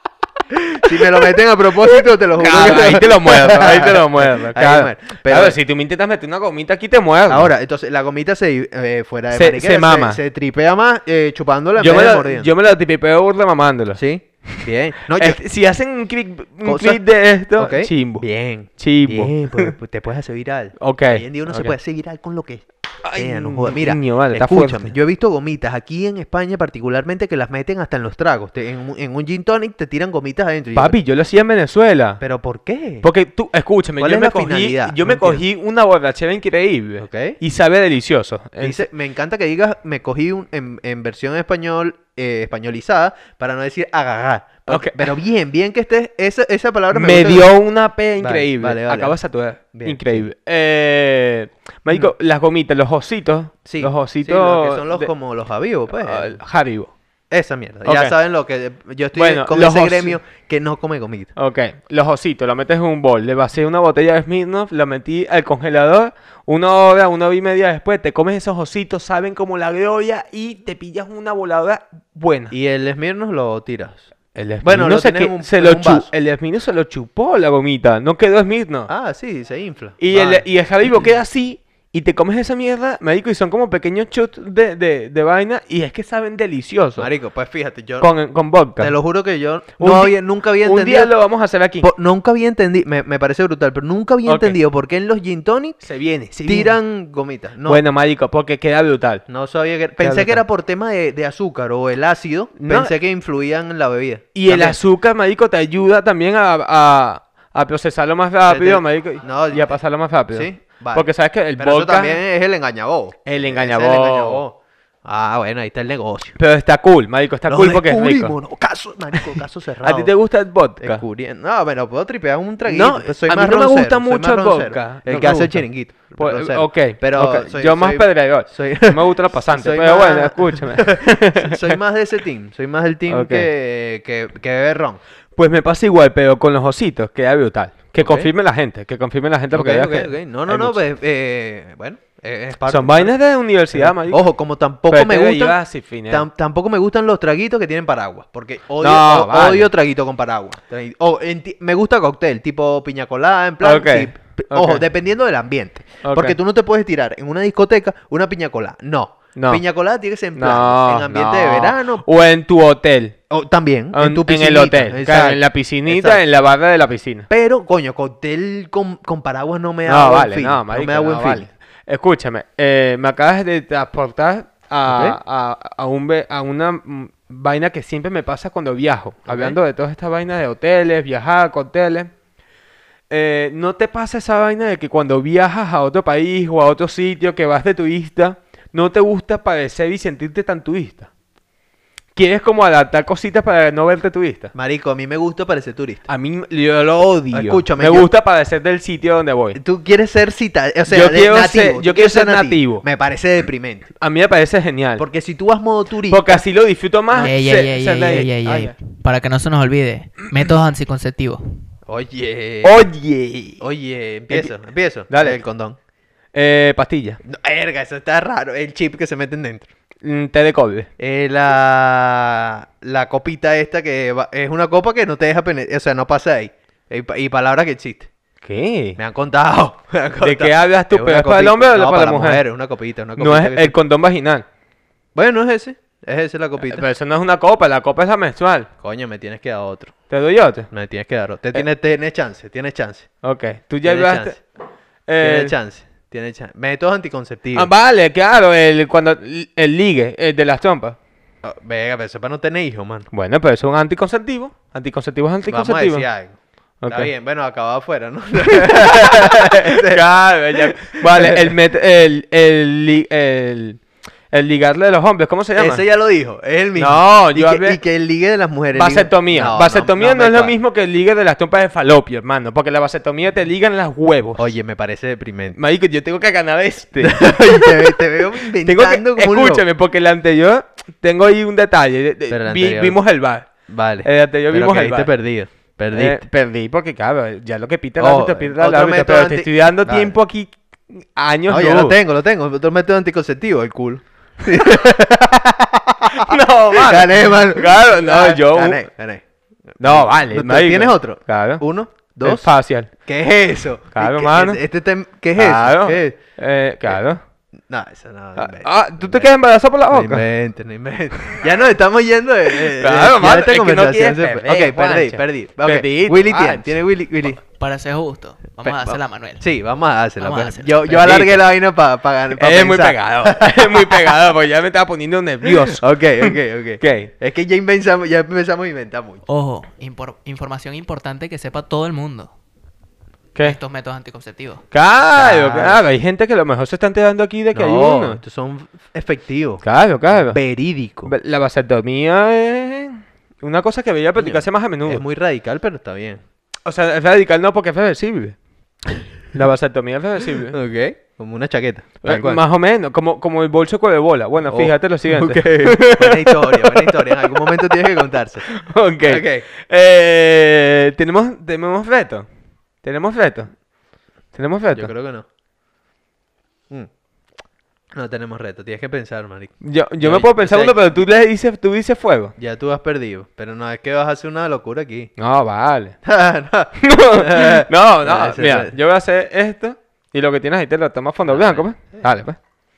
si me lo meten a propósito, te lo juro. Claro, que- ahí te lo muerdo, ahí te lo muerdo. Ahí claro. muerdo. Pero- eh. Claro, si tú me intentas meter una gomita aquí, te muerdo. Ahora, entonces la gomita se eh, fuera de Se- mariquera, se mama. Se, tripea más eh, chupándola en yo vez me, de lo, mordiendo. yo me lo tipipeo burda mamándola. Sí. Bien. No, yo- Este, si hacen un clip, un Cosas- clip de esto, ok. chimbo. Bien. Chimbo. Bien, pues, pues, te puedes hacer viral. Ok, Hoy en día uno ok. se puede hacer viral con lo que Ay, sea, no joda. Mira, niño, vale, está escúchame, fuerte. yo he visto gomitas aquí en España particularmente que las meten hasta en los tragos. Te- en, un- en un gin tonic te tiran gomitas adentro. Y yo, Papi, yo lo hacía en Venezuela. ¿Pero por qué? Porque tú, escúchame, ¿Cuál yo es me la cogí, finalidad? yo No me entiendo. cogí una borrachera increíble. Ok. Y sabe delicioso. En- Dice, me encanta que digas, me cogí un, en, en versión español, eh, españolizada, para no decir agarrar. Por- Ok. Pero bien, bien que estés, esa, esa palabra me, me, gusta. dio una P increíble. vale, vale. Acabas a tu Bien, Mm. Increíble. Eh, marico, las gomitas, los ositos. Sí, los sí, ositos. lo que son los de- como los avivos, pues. ah, el Haribo. Esa mierda. Ok. Ya saben lo que. Yo estoy Bueno, con los ese os- gremio que no come comida. Ok, los ositos, lo metes en un bol, le vacié una botella de Smirnoff, la metí al congelador, una hora, una hora y media después, te comes esos ositos, saben como la gloria y te pillas una voladora buena. Y el Smirnoff lo tiras. el Bueno, Smirnoff lo se, tenés que- en un- se en lo un chu- vaso. el Smirnoff se lo chupó la gomita, no quedó Smirnoff. Ah, sí, se infla. y, el, e- Vale. y el Haribo queda así y te comes esa mierda, marico, y son como pequeños shots de, de, de vaina y es que saben delicioso. Marico, pues fíjate, yo. Con, con vodka. Te lo juro que yo Un no di- había- nunca había un día entendido. lo vamos a hacer aquí. po- nunca había entendido. Me, me parece brutal, pero nunca había Ok. entendido por qué en los gin tonics Se viene, se viene. tiran gomitas. No, Bueno, marico, porque queda brutal. no sabía que. Pensé que brutal. era por tema de, de azúcar o el ácido. No. Pensé que influían en la bebida. Y el También. azúcar, marico, te ayuda también a, a- a procesarlo más rápido, te- marico, y- no, eh, y a pasarlo más rápido. Sí, vale. Porque sabes que el Pero eso vodka... también es el engañabobo. El Es engañabobo. Ah, bueno, ahí está el negocio. Pero está cool, marico, está cool porque es rico. descubrimos, no, caso, marico, caso cerrado. ¿A ti te gusta el vodka? Descubriendo. No, bueno, puedo tripear un traguito. No, pero soy a mí más no me roncero, gusta soy más mucho el roncero. vodka, El no que hace me el gusta. chiringuito. Pues, roncero. ok, pero ok, soy- yo más soy- pedregol. soy- No me gustan los pasantes, soy pero bueno, más- escúchame. soy más de ese team. Soy más del team Ok. que, que, que bebe ron. Pues me pasa igual, pero con los ositos queda brutal. Que Ok. confirme la gente, que confirme la gente porque Ok, ya ok, que ok. No, hay no, no. mucho. pues, eh, bueno, eh, es parte. Son vainas de universidad, marico. Ojo, como tampoco Pero me te gustan. llevas así, fines. Tam- tampoco me gustan los traguitos que tienen paraguas, porque odio, No, o- vale. odio traguito con paraguas. Tragui- o enti- me gusta cóctel, tipo piña colada, en plan, Ok, sí, p- ojo, ok. dependiendo del ambiente, Ok. porque tú no te puedes tirar en una discoteca una piña colada, no. No. Piña colada tiene que ser en plan, No, en ambiente no. de verano, O en tu hotel. o también en, En, tu en el piscinita, hotel, claro, exacto, en la piscinita, exacto. en la barra de la piscina. Pero, coño, cóctel con, con paraguas no me da No, buen vale, feeling, no, marico, me da buen no, feeling. vale. Escúchame, eh, me acabas de transportar a, a- a un ve- a una mm, vaina que siempre me pasa cuando viajo. Hablando de todas estas vainas de hoteles, viajar, con hoteles. Eh, ¿No te pasa esa vaina de que cuando viajas a otro país o a otro sitio que vas de turista, no te gusta parecer y sentirte tan turista? ¿Quieres como adaptar cositas para no verte turista? Marico, a mí me gusta parecer turista. A mí yo lo odio. Escúchame, Me yo- gusta parecer del sitio donde voy. Tú quieres ser cita, o sea, Yo de- quiero nativo. ser- tú yo quiero quieres ser nativo. Me parece deprimente. A mí me parece genial. Porque Porque, si tú vas modo turista, así lo disfruto más. Ey, se- ey, ey, se ey, le- Ah, ey, ey, Ay, ey. Para que no se nos olvide. Métodos anticonceptivos. Oye. Oye. Oye, empiezo, empiezo. Dale. El condón. Eh, pastilla. No, verga, eso está raro. El chip que se meten dentro. Mm, té de cobre. Eh, la, la copita esta que va- es una copa que no te deja penetrar. O sea, no pasa ahí. Y, pa- y palabras que existen. ¿Qué? Me han contado. me han ¿De qué contado. hablas tú? Es ¿Pero una es para el copita. hombre o No, para la la mujer? es una copita, una No copita es que se- el condón vaginal. Bueno, es ese. Es ese la Eh, copita. Pero eso no es una copa, la copa es la menstrual. Coño, me tienes que dar otro. ¿Te doy otra? Me tienes que dar otro. Te tienes, tienes chance, tienes chance. Ok, Eh. tú ya Tiene hablaste. chance, eh, Tienes chance, tienes chance. Métodos anticonceptivos. ah, vale, claro, el, cuando, el ligue, el de las trompas. Ah, Venga, pero eso es para no tener hijos, mano. Bueno, pero eso es un anticonceptivo. Anticonceptivo es Vamos a anticonceptivo. decir algo. Está Ok. bien, bueno, acababa afuera, ¿no? Claro, ya. Vale, el, met- el, el, li- el, el ligarle de los hombres, ¿cómo se llama? Ese ya lo dijo, es el mismo. No, y, yo que, hablé- y que el ligue de las mujeres. el ligue- Vasectomía. No, no, vasectomía no, me es lo cuadra. mismo que el ligue de las trompas de falopio, hermano. Porque la vasectomía te ligan las huevos. Oye, me parece deprimente. Marico, yo tengo que ganar este. te, ve- te veo tengo que, inventando como un loco. escúchame, porque el anterior tengo ahí un detalle. de- de- Pero el vi- anterior- Vimos el bar. Vale. El anterior pero vimos el quediste bar. perdido. Perdiste. Eh, perdí porque, claro, ya lo que pita el Oh, árbitro, pita el otro árbitro, método Pero anti- te estoy dando Vale. tiempo aquí años no, ya luz. lo tengo, lo tengo. Otro método anticonceptivo, el culo. No, vale. Gané, mano. Claro, no, Gané, yo. Gané, gané. No, vale. ¿No te- marico. ¿Tienes otro? Claro. Uno, El dos. facial. ¿Qué es eso? Claro, ¿Y qué- mano. Este tem- ¿Qué es Claro. eso? ¿Qué es? Eh, claro. No, eso no. no Ah, inventes, Ah, ¿tú no te inventes. quedas embarazada por la No boca? inventes, no inventes. Ya nos estamos yendo de. de- Claro, de- ya esta mano, es que no conversación quieres se fue. perder, Ok, perdí, Juancho. perdí. Ok, Perdiste, Willy tiene, Juancho. tiene Willy. Willy. Para ser justo, vamos a hacerla a Manuel. Sí, vamos a hacerla. Vamos a pues. hacerla. Yo, yo Perdiste. alargué la vaina para ganar. es muy pegado. es muy pegado, porque ya me estaba poniendo nervioso. Ok, ok, ok. Ok. Es que ya inventamos, ya empezamos a inventar mucho. Ojo, impor- información importante que sepa todo el mundo. ¿Qué? Estos métodos anticonceptivos. Claro, Claro. claro. Hay gente que a lo mejor se está enterando aquí de que No, hay uno. estos son efectivos. Claro, claro. Verídico. La vasectomía es una cosa que debería practicarse más a menudo. Es muy radical, pero está bien. O sea, es radical no porque es reversible. La vasectomía es reversible. Ok. Como una chaqueta. Oh. Eh, Más o menos, como, como el bolso de bola. Bueno, fíjate lo siguiente. buena historia, buena historia. En algún momento tienes que contarse. Ok. Ok. Eh, ¿tenemos, tenemos reto. Tenemos reto. Tenemos reto. Yo creo que no. Mm. No tenemos reto, tienes que pensar, marico. Yo, yo Yo- me puedo yo pensar sé uno, que- pero tú le dices, tú dices fuego. Ya tú has perdido, pero no es que vas a hacer una locura aquí. No, vale. No. No, no, no. ese- Mira, ese- yo voy a hacer esto y lo que tienes ahí te lo tomas fondo blanco, pues. Dale, pues.